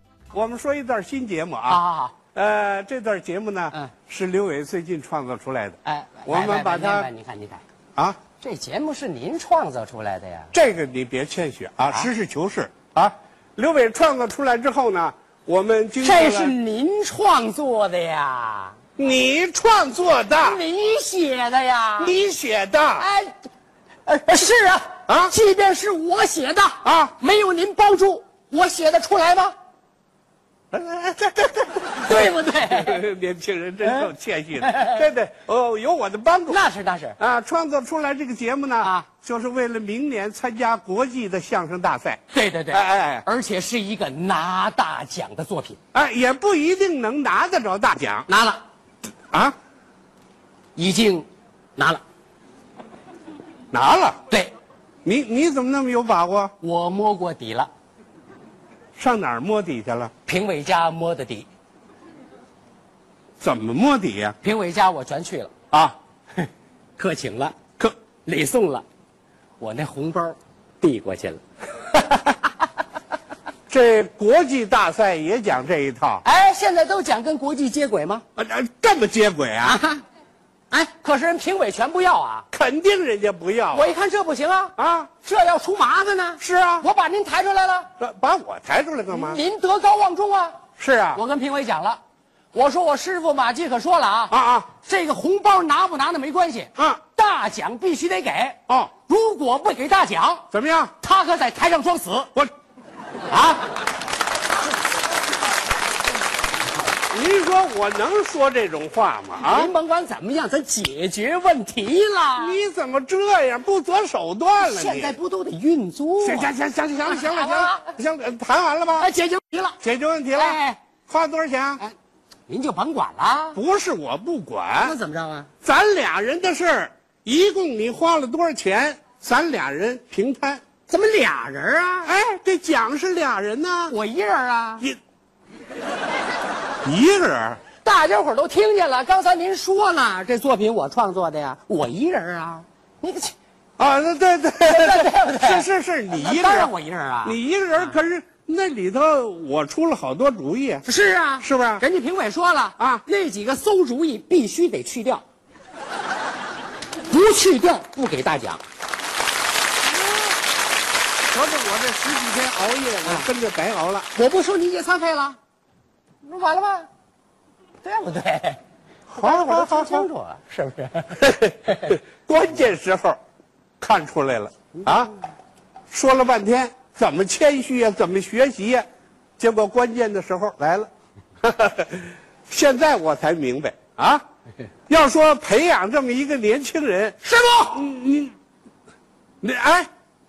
我们说一段新节目啊，啊，呃，这段节目呢，嗯是刘伟最近创作出来的哎，我来们来把来它来你看，你看，啊。这节目是您创造出来的呀？这个你别谦虚啊，实事求是啊。刘伟创作出来之后呢，我们经过了这是您创作的呀？你创作的，你写的呀？你写的，哎，呃，是啊，啊即便是我写的啊没有您帮助，我写得出来吗？ 对不对？ 哎年轻人真够谦虚的，对对，哦，有我的帮助那是那是，啊。创作出来这个节目呢，啊就是为了明年参加国际的相声大赛，对对对，哎哎哎而且是一个拿大奖的作品，啊，也不一定能拿得着大奖拿了，啊，已经拿了，拿了。对你你怎么那么有把握？我摸过底了，上哪儿摸底去了？评委家摸的底，怎么摸底呀、评委家我全去了。啊？客请了，可礼送了，我那红包递 过去了。这国际大赛也讲这一套，哎，现在都讲跟国际接轨吗？啊，这么接轨啊？哈，哎，可是人评委全不要啊！肯定人家不要我一看这不行啊，啊！这要出麻烦呢。哦是啊我把您抬出来了，这把我抬出来干嘛？您德高望重啊。是啊，我跟评委讲了，我说我师傅马季可说了啊，啊啊这个红包拿不拿的没关系，啊大奖必须得给。哦，如果不给大奖，怎么样？他可在台上装死我，啊！您说我能说这种话吗？啊您，甭管怎么样，咱解决问题啦。你怎么这样不择手段了？现你在不都得运作行啊？行行行行了行了行了行了，谈完了吧哎，？解决问题了，解决问题了哎。花多少钱啊？您就甭管了。不是我不管那，怎么着啊？咱俩人的事儿，一共你花了多少钱？咱俩人平摊。怎么俩人啊？哎，这奖是俩人呢，我一人啊。一一个人大家伙都听见了，刚才您说了，这作品我创作的呀，我一人啊。你这啊？对对对对不对是是是，你一个当然人，我一人啊。你一个人，可是那里头我出了好多主意，是啊，是不是人家评委说了啊那几个馊主意必须得去掉，不去掉不给大奖。合着我这十几天熬夜，我跟着白熬了。我不收您野餐费了，那完了吧？对不对？好我好都好听好清，楚了，是不嘿是？ 关键时候看出来了嗯啊！说了半天怎么谦虚呀、怎么学习呀、结果关键的时候来了。 现在我才明白 啊！要说培养这么一个年轻人，师傅，你你哎